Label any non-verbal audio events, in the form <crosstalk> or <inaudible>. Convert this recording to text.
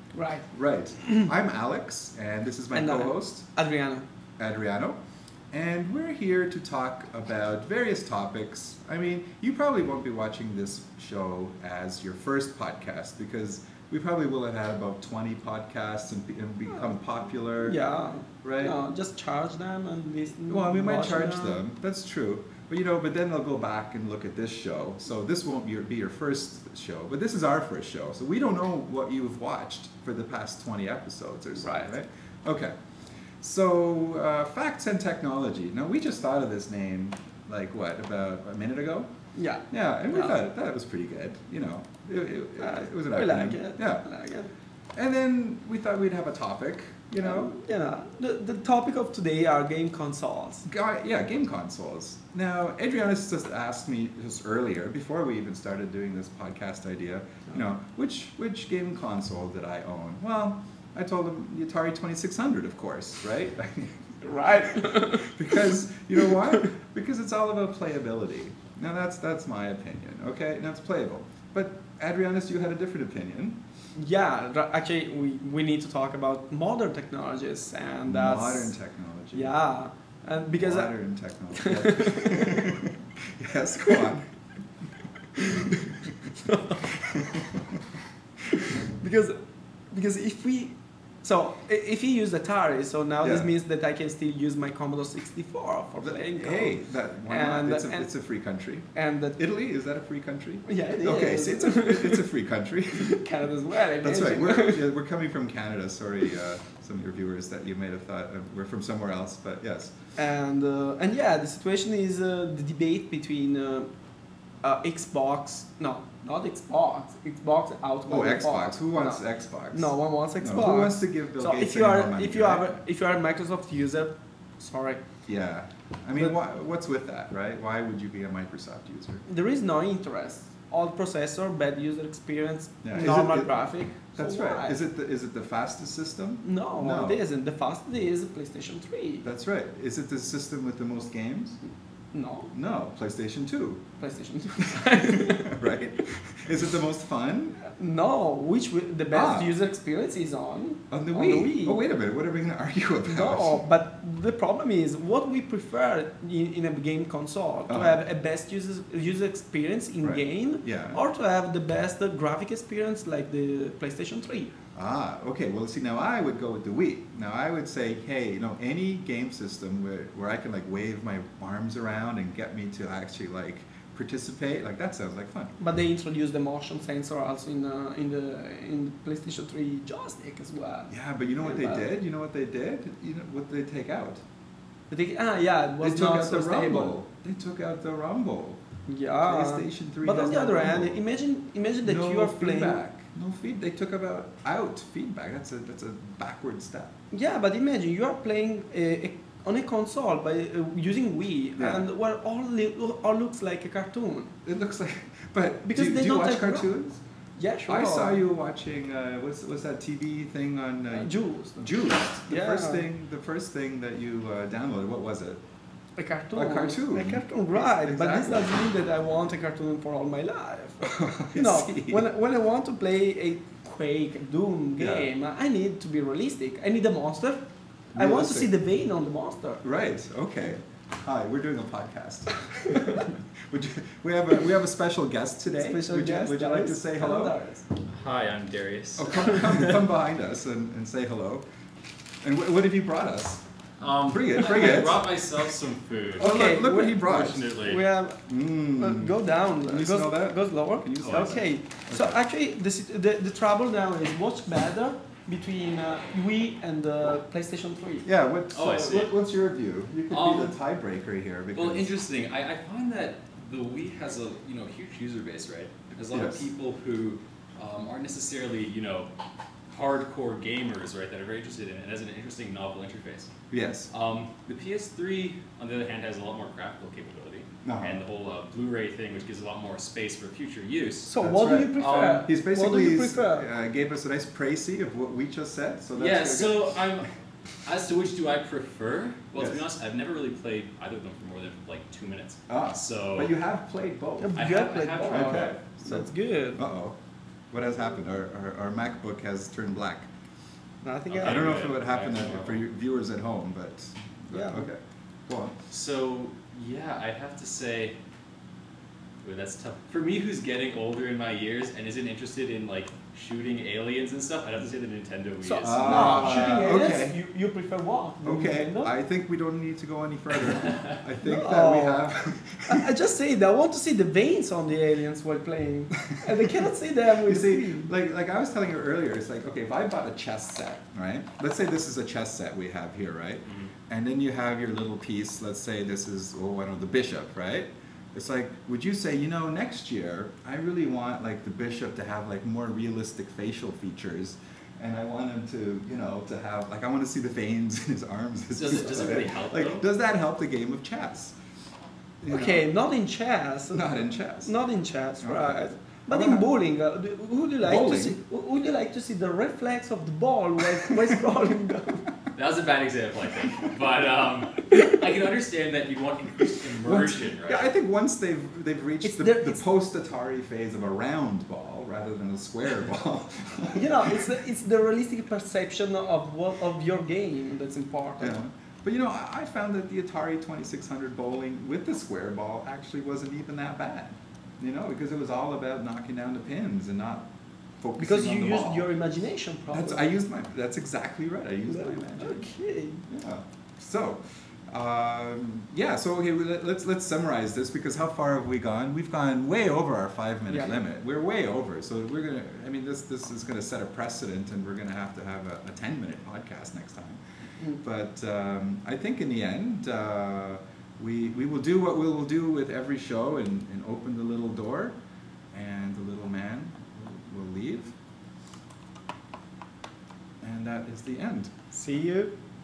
Right. <clears throat> Right. I'm Alex, and this is my And co I'm host, Adriano. Adriano. And we're here to talk about various topics. I mean, you probably won't be watching this show as your first podcast because we probably will have had about 20 podcasts and, be- and become popular. Oh. Yeah. Right. No, just charge them and listen. Well, we might watch charge them. That's true. But you know, but then they'll go back and look at this show. So this won't be your, be your first show, but this is our first show. So we don't know what you've watched for the past 20 episodes or something, right? Right. Okay. So uh, facts and technology. Now we just thought of this name like what about a minute ago? Yeah. Yeah, and we Yeah. thought that was pretty good. You know, it, it, Uh, it was an we like acronym. it. Yeah, we like it. and then we thought we'd have a topic. You know, Um, yeah. The, the topic of today are game consoles. Guy, yeah, game consoles. Now, Adrianus just asked me just earlier, before we even started doing this podcast idea, you know, which which game console did I own? Well, I told him the Atari Twenty Six Hundred, of course, right? <laughs> <laughs> right. because you know why? Because it's all about playability. Now that's that's my opinion. Okay, now it's playable. But Adrianus, you had a different opinion. <laughs> Yeah. ra- Actually, we, we need to talk about modern technologies and that's modern technology. Yeah. And because uh, I- modern technology. <laughs> yes, go on. because because if we so i- if you use Atari, so now this Yeah. means that I can still use my Commodore 64 for playing. Hey, games. that why And- not? It's a, and- it's a free country. And that Italy is that a free country? Yeah, it okay, is. so it's a it's a free <laughs> country. Canada as well. I That's right. imagine. We're, yeah, we're coming from Canada. Sorry, uh, some of your viewers that you may have thought uh, we're from somewhere else, but yes, <laughs> and uh, and yeah, the situation is uh, the debate between uh, uh, Xbox. No, not Xbox. Xbox out. Oh, Xbox. Who wants No. Xbox? No one wants No, Xbox. who wants to give Bill so Gates if you any are more money, if you right? are if you are a Microsoft user, sorry, yeah, I mean, But- why, what's with that, right? Why would you be a Microsoft user? there is no interest. Old processor, bad user experience, Yeah. Is it- normal it- graphic. That's So why? right. Is it the, is it the fastest system? No, No. it isn't. The fastest is PlayStation 3. That's right. Is it the system with the most games? No, No, PlayStation Two, PlayStation <laughs> 3. right? is it the most fun? <laughs> No, which wi- the Ah. best user experience is on On the On Wii. the Wii. Oh wait a minute, what are we going to argue about? No, but the problem is what we prefer in, in a game console to Uh-huh. have a best user user experience in Right. game, <laughs> Yeah. or to have the best uh, graphic experience like the PlayStation Three. Ah, okay. Well, see, now I would go with the Wii. Now I would say, hey, you know, any game system where, where I can like wave my arms around and get me to actually like participate, like that sounds like fun. But they introduced the motion sensor also in uh, in the in the PlayStation Three joystick as well. Yeah, but you know what they Yeah. did? You know what they did? You know what they take out? But they, ah, yeah, it They was took not out so the stable. rumble. They took out the rumble. Yeah. PlayStation 3 Ah. But on doesn't the other have hand, rumble. imagine imagine that no you are playing. feedback. No feed. They took about out feedback. That's a that's a backward step. Yeah, but imagine you are playing a, a, on a console by uh, using Wii, Yeah. and where all li- all looks like a cartoon. It looks like, <laughs> but Because do, they do you don't watch have rum- cartoons? Yeah, sure. I saw you watching uh, what's what's that TV thing on Uh, uh, Jules, Juiced. The Yeah. first thing, the first thing that you uh, downloaded, what was it? <laughs> a cartoon. A cartoon. A cartoon, right? But this Exactly. doesn't mean that I want a cartoon for all my <laughs> life. I no, see. when I- when I want to play a Quake, Doom Yeah. game, I need to be realistic. I need a monster. I want to Realistic. see the vein on the monster. Right. Okay. Hi, we're doing a podcast. <laughs> would you, we have a we have a special guest today. Special would you, guest, would you like to Darius. say hello? Darius. Hi, I'm Darius. Oh, come, come, come behind us and, and say hello. And wh- what have you brought us? Um, Bring it, I- bring I it. brought myself some food. Oh, Okay, look, look what we- he brought. Fortunately. We have Mm. Uh, go down. Can you goes, smell that? goes lower. Can you smell that? okay. So Okay. actually, the, sit- the the trouble now is what's better between uh, Wii and uh, PlayStation Three. Yeah, what, Oh, I so see. what- what's your view? You could Um, be the tiebreaker here because Well, interesting. I, I find that the Wii has a you know huge user base, right? There's a lot Yes. of people who um, aren't necessarily you know hardcore gamers, right? That are very interested in it. It has an interesting novel interface. yes, Um, the PS3, on the other hand, has a lot more graphical capability, Uh-huh. and the whole uh, Blu-ray thing, which gives a lot more space for future use. So That's what right. do you prefer? Um, he's what do basically you prefer? Uh, gave us a nice précis of what we just said. So that's yeah, good. so I'm As to which do I prefer? Well, to be Yes. honest, I've never really played either of them for more than like two minutes. Ah, So- but you have played both. Yeah, Uh but- I You have, have I played have both. tried Okay. that. So- That's good. oh, what has happened? Our, our our MacBook has turned black. I think I Okay. I, don't know if it good. would happen Back to to- normal. for your viewers at home, but, but Yeah. okay, go on. So yeah, I'd have to say. Boy, that's tough. For me, who's getting older in my years and isn't interested in like shooting aliens and stuff, I'd have to say the Nintendo Wii so, is. Ah, no, shooting aliens, okay. you, you prefer what? The Okay, Nintendo? I think we don't need to go any further. <laughs> I think that we No. <laughs> have. <laughs> I, I just said I want to see the veins on the aliens while <laughs> playing, and I cannot see them You with see, the- like like I was telling you earlier, it's like okay, if I bought a chess set, right? Let's say this is a chess set we have here, right? Mhm. And then you have your little piece. Let's say this is oh I don't know the bishop, right? It's like, would you say, you know, next year I really want like the bishop to have like more realistic facial features, and I want him to, you know, to have like I want to see the veins in his arms. and Does it- stuff like does it that. really help, Like, though? does that help the game of chess? You know? Okay, not in chess. not in chess. Not in chess, Okay. right? But Okay. in bowling, uh, do, would you like Bowling? to see? who- Would you like to see the reflex of the ball <laughs> while, while scrolling down? That was a bad example, I think. But um, I can understand that you want increased immersion, right? Yeah, I think once they've they've It's reached the, their- the it's- post Atari phase of a round ball rather than a square <laughs> ball. You know, it's the, it's the realistic perception of what of your game that's important. yeah. But you know, I, I found that the Atari 2600 bowling with the square ball actually wasn't even that bad. You know, because it was all about knocking down the pins and not focusing Because on you the used ball. your imagination, probably. That's I used my. That's exactly right. I used my imagination. Okay. Yeah. So, um, yeah. So okay, we- let, let's let's summarize this because how far have we gone? We've gone way over our five minute Yeah. limit. We're way over. So we're gonna. I mean, this this is gonna set a precedent, and we're gonna have to have a, a ten minute podcast next time. Mm. But um, I think in the end. Uh, we, we will do what we will do with every show and, and open the little door, and the little man will, will leave. And that is the end. See you.